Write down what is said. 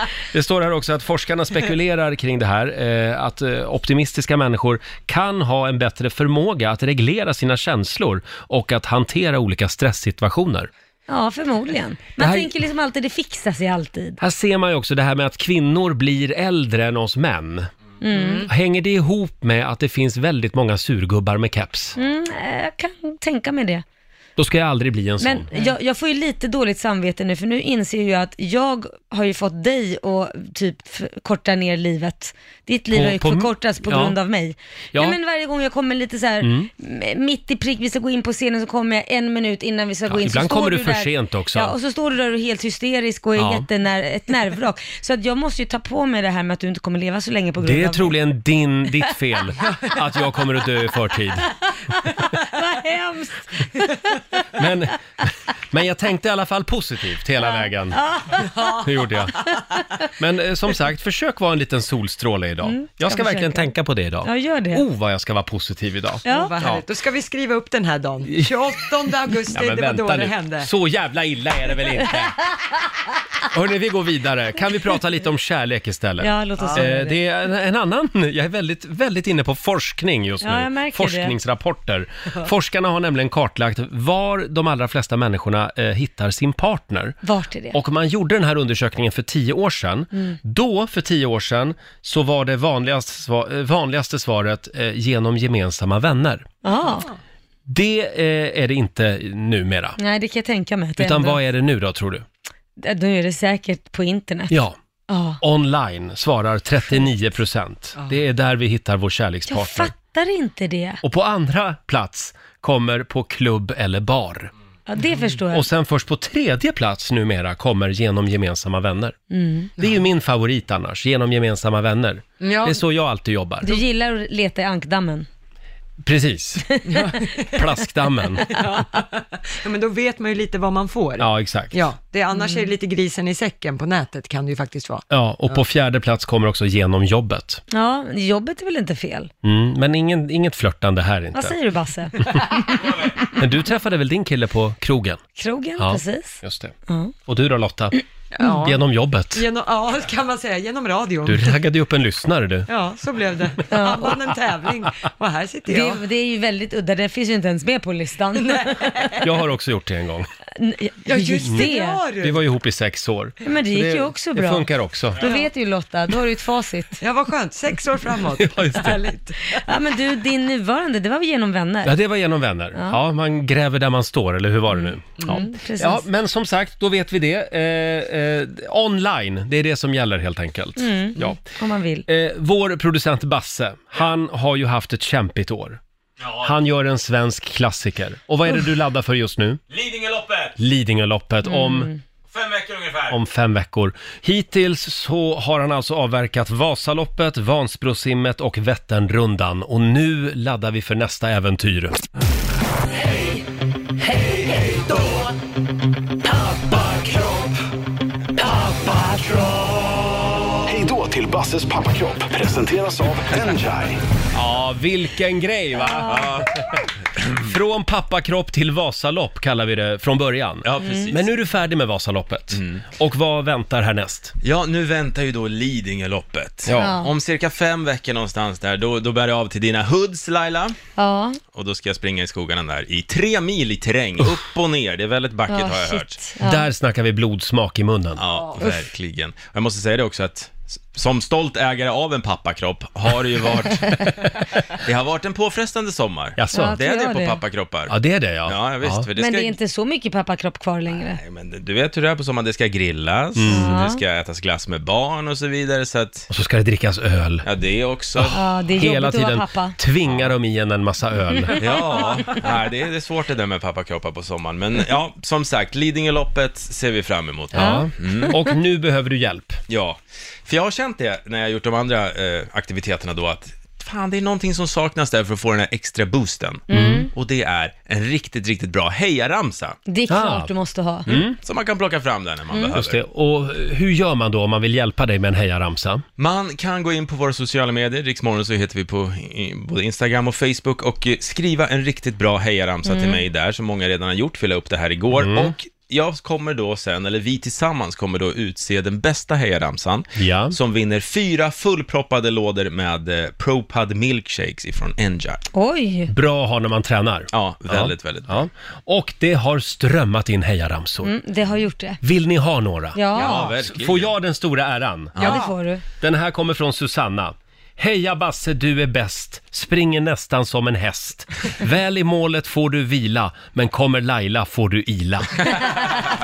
Det står här också att forskarna spekulerar kring det här, eh, att eh, optimistiska människor kan ha en bättre förmåga att reglera sina känslor och att hantera olika stresssituationer. Ja, förmodligen. Man Det här- tänker liksom alltid, det fixar sig alltid. Här ser man ju också det här med att kvinnor blir äldre än oss män. Mm. Hänger det ihop med att det finns väldigt många surgubbar med keps? Mm, eh, jag kan tänka mig det. Då ska jag aldrig bli en sån. Men jag, jag får ju lite dåligt samvete nu, för nu inser jag ju att jag har ju fått dig att typ f- korta ner livet. Ditt liv På- har ju på- förkortats på ja. grund av mig. Ja. Mm. Nej, men varje gång jag kommer lite så här, m- mitt i prick, vi ska gå in på scenen, så kommer jag en minut innan vi ska gå in. ibland så kommer står du för där, sent också. Ja, och så står du där och är helt hysterisk och är Ja. jättenär, ett nervvrak. Så att jag måste ju ta på mig det här med att du inte kommer leva så länge på grund Det är av troligen din, ditt fel att jag kommer att dö i förtid. Vad hemskt! Men, men jag tänkte i alla fall positivt hela vägen. Det gjorde jag. Men eh, som sagt, försök vara en liten solstråle idag. jag ska Mm, ska verkligen försöka. tänka på det idag. Ja, gör det. Oh, vad jag ska vara positiv idag. Ja. Åh, vad härligt. Då ska vi skriva upp den här dagen. 28 augusti, det var då det hände. Så jävla illa är det väl inte? Hörni, vi går vidare. Kan vi prata lite om kärlek istället? Ja, låt oss Eh, göra det. Det är en, en annan, jag är väldigt, väldigt inne på forskning just nu. Ja, jag märker det. Forskningsrapporter. Forskarna har nämligen kartlagt var de allra flesta människorna eh, hittar sin partner. Vart är det? Och man gjorde den här undersökningen för tio år sedan. Mm. Då, för tio år sedan, så var det vanligaste, sva- eh, vanligaste svaret eh, genom gemensamma vänner. Ja, Det eh, är det inte numera. nej det kan jag tänka mig. att det Utan ändå- vad är det nu då, tror du? Ja, Då är det säkert på internet. Ja, Ja. online svarar 39 procent. Det är där vi hittar vår Jag kärlekspartner. fattar inte det. Och på andra plats kommer på klubb eller bar. Ja, det förstår jag. Mm. Och sen först på tredje plats numera kommer genom gemensamma vänner. Mm. Det är ju min favorit annars, genom gemensamma vänner. Ja. Det är så jag alltid jobbar. Du gillar att leta i ankdammen. Precis. Plaskdammen. Ja, men då vet man ju lite vad man får. Ja, Mm. exakt. Ja, det, annars är det lite grisen i säcken på nätet kan det ju faktiskt vara. Ja, och på fjärde plats kommer också genom jobbet. Ja, jobbet är väl inte fel? Mm, men ingen, inget flörtande här Vad inte. säger du Basse? Men du träffade väl din kille på krogen? Krogen, Ja. precis. Just det. Och du då Lotta? Ja. Genom jobbet. Genom, ja, kan man säga, genom radion. Du raggade ju upp en lyssnare du. Ja, så blev det. Han vann en tävling och här sitter jag. Det, det är ju väldigt udda, det finns ju inte ens med på listan. Jag har också gjort det en gång. N- Ja, just det, det har Vi du. var ihop i sex år. Men det gick ju också bra. Det funkar också. Då vet ju Lotta, då har du ett facit. Ja, vad skönt. Sex år framåt. Ja, just det. Härligt. Ja men du, din nuvarande, det var väl genom Ja, vänner? det var genom vänner. Ja, man gräver där man står, eller hur var det nu? Ja. precis. ja, men som sagt, då vet vi det. Eh, eh, online, det är det som gäller helt enkelt. Ja. Om man vill. Eh, vår producent Basse, han har ju haft ett kämpigt år. Han gör en svensk klassiker. Och vad är det du laddar för just nu? Lidingöloppet! Lidingöloppet om, Fem veckor ungefär. om fem veckor. Hittills så har han alltså avverkat Vasaloppet, Vansbrosimmet och Vätternrundan. Och nu laddar vi för nästa äventyr. Hej då till Basses pappakropp presenteras av Enjai. Ja, vilken grej va? Från pappakropp till Vasalopp kallar vi det från början. Ja, precis. Mm. Men nu är du färdig med Vasaloppet. Och vad väntar härnäst? Ja, nu väntar ju då Lidingöloppet. Ja. Om cirka fem veckor någonstans där, då, då bär jag av till dina hoods Laila. Ja, Och då ska jag springa i skogarna där i tre mil i terräng, upp och ner. Det är väldigt backigt ja har jag hört. shit. Ja. Där snackar vi blodsmak i munnen. Ja, verkligen. Jag måste säga det också att s- som stolt ägare av en pappakropp har det ju varit, det har varit en påfrestande sommar. Jaså? Ja, det är tror det jag på det. pappakroppar. Ja, det är det ja. Ja, ja, visst. För det Men ska det är inte så mycket pappakropp kvar längre. Nej, men du vet hur det är på sommaren, det ska grillas, det ska ätas glass med barn och så vidare, så att, Och så ska det drickas öl. ja det också. Ja, det är Hela jobbigt att tiden vara pappa. tvingar de i en en massa Mm. öl. Ja, nej, det, är, det är svårt det där med pappakroppar på sommaren, men ja, som sagt, Lidingöloppet ser vi fram emot. Mm. Ja. Och nu behöver du hjälp. Mm. Ja, för jag har känt det när jag gjort de andra eh, aktiviteterna då, att fan, det är någonting som saknas där för att få den här extra boosten. Mm. Och det är en riktigt, riktigt bra hejaramsa, Det är klart Ah. du måste ha. som man kan plocka fram där när man behöver. Mm. Just det. Och hur gör man då om man vill hjälpa dig med en hejaramsa? Man kan gå in på våra sociala medier, Riksmorgon så heter vi på i- både Instagram och Facebook och eh, skriva en riktigt bra hejaramsa Mm. till mig där som många redan har gjort, fylla upp det här igår och jag kommer då sen, eller vi tillsammans kommer då utse den bästa hejaramsan Ja. som vinner fyra fullproppade lådor med eh, ProPad milkshakes ifrån Enjar. Oj, Bra att ha när man tränar. Ja, väldigt, väldigt bra. Ja. Och det har strömmat in hejaramsor. mm, det har gjort det. Vill ni ha några? Ja, Ja, ja, verkligen. Får jag den stora äran? det får du. Mm. Den här kommer från Susanna. Heja Basse, du är bäst. Springer nästan som en häst. Väl i målet får du vila, men kommer Laila får du ila.